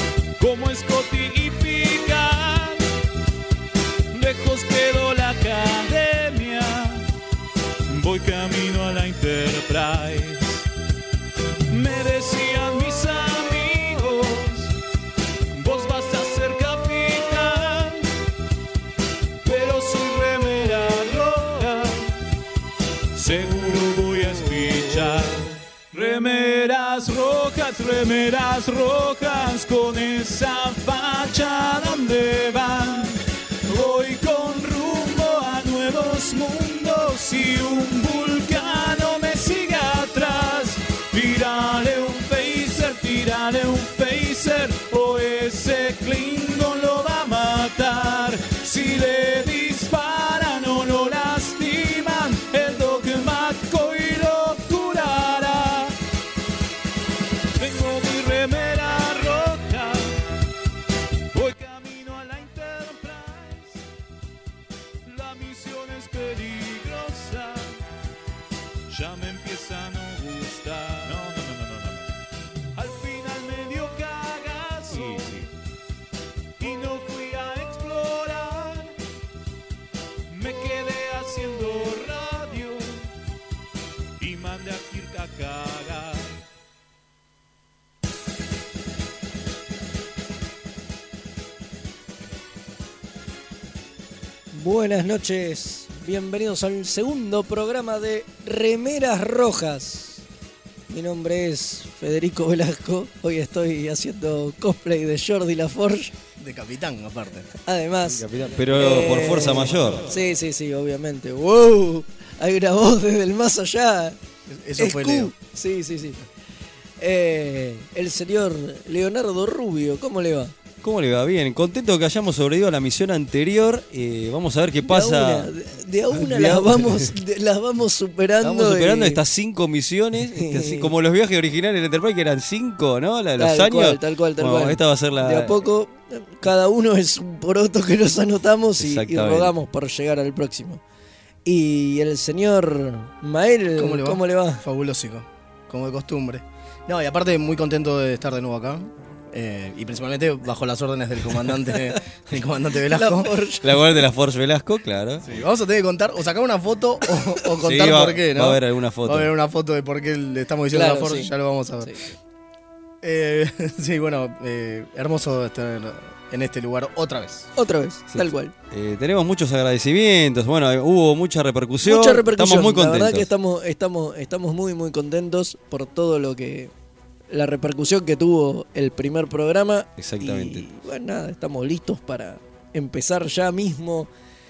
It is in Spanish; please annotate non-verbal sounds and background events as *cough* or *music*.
Me decían mis amigos, vos vas a ser capitán, pero soy remera roja, seguro voy a escuchar. Remeras rojas, remeras rojas, con esa facha donde van. Voy con rumbo a nuevos mundos y un vulcano me sigue atrás. Tírale un phaser, tírale un phaser, o ese Klingon lo va a matar. Si le disparan o lo lastiman, el dogma y lo curará. Tengo mi remera rota, voy camino a la Enterprise. La misión es peligrosa, ya me empieza a no gustar. No, no, no, no, Al final me dio cagazo y no fui a explorar. Me quedé haciendo radio y mandé a Kirk a cagar. Buenas noches, bienvenidos al segundo programa de Remeras Rojas. Mi nombre es Federico Velasco, hoy estoy haciendo cosplay de Jordi Laforge, De capitán, aparte. además... Pero eh, por fuerza mayor. Sí, sí, sí, obviamente. ¡Wow! Hay una voz desde el más allá. Es- Eso Es fue Q. Leo. Sí, sí, sí. Eh, el señor Leonardo Rubio, ¿cómo le va? ¿Cómo le va? Bien, contento que hayamos sobrevivido a la misión anterior. eh, vamos a ver qué pasa. De a una, de- de a una *laughs* De a las, una. vamos, de- las vamos superando. Estamos superando y- estas cinco misiones, este, *laughs* así como los viajes originales de Enterprise, que eran cinco, ¿no? La de los Tal años. cual, tal cual, tal Bueno, cual. Esta va a ser la. De a poco, cada uno es un poroto que nos anotamos y, y Exactamente. rogamos por llegar al próximo. Y el señor Mael, ¿cómo le va? Fabulósico, como de costumbre. No, y aparte muy contento de estar de nuevo acá. eh, y principalmente bajo las órdenes del *laughs* comandante, del comandante Velasco. La guardia de la Force Velasco, claro. Sí, vamos a tener que contar, o sacar una foto o, o Sí, contar va- por qué, ¿no? va a haber alguna foto. Va a haber una foto de por qué le estamos diciendo Claro, la Ford, sí. ya lo vamos a ver. Sí. Eh, *laughs* sí, bueno, eh, hermoso estar en este lugar otra vez. Otra vez, Sí, tal sí. cual. Eh, tenemos muchos agradecimientos. Bueno, eh, hubo mucha repercusión. Mucha repercusión. oh, Estamos muy contentos. La verdad que estamos, estamos, estamos muy, muy contentos por todo lo que. La repercusión que tuvo el primer programa. Exactamente. Y bueno, nada, estamos listos para empezar ya mismo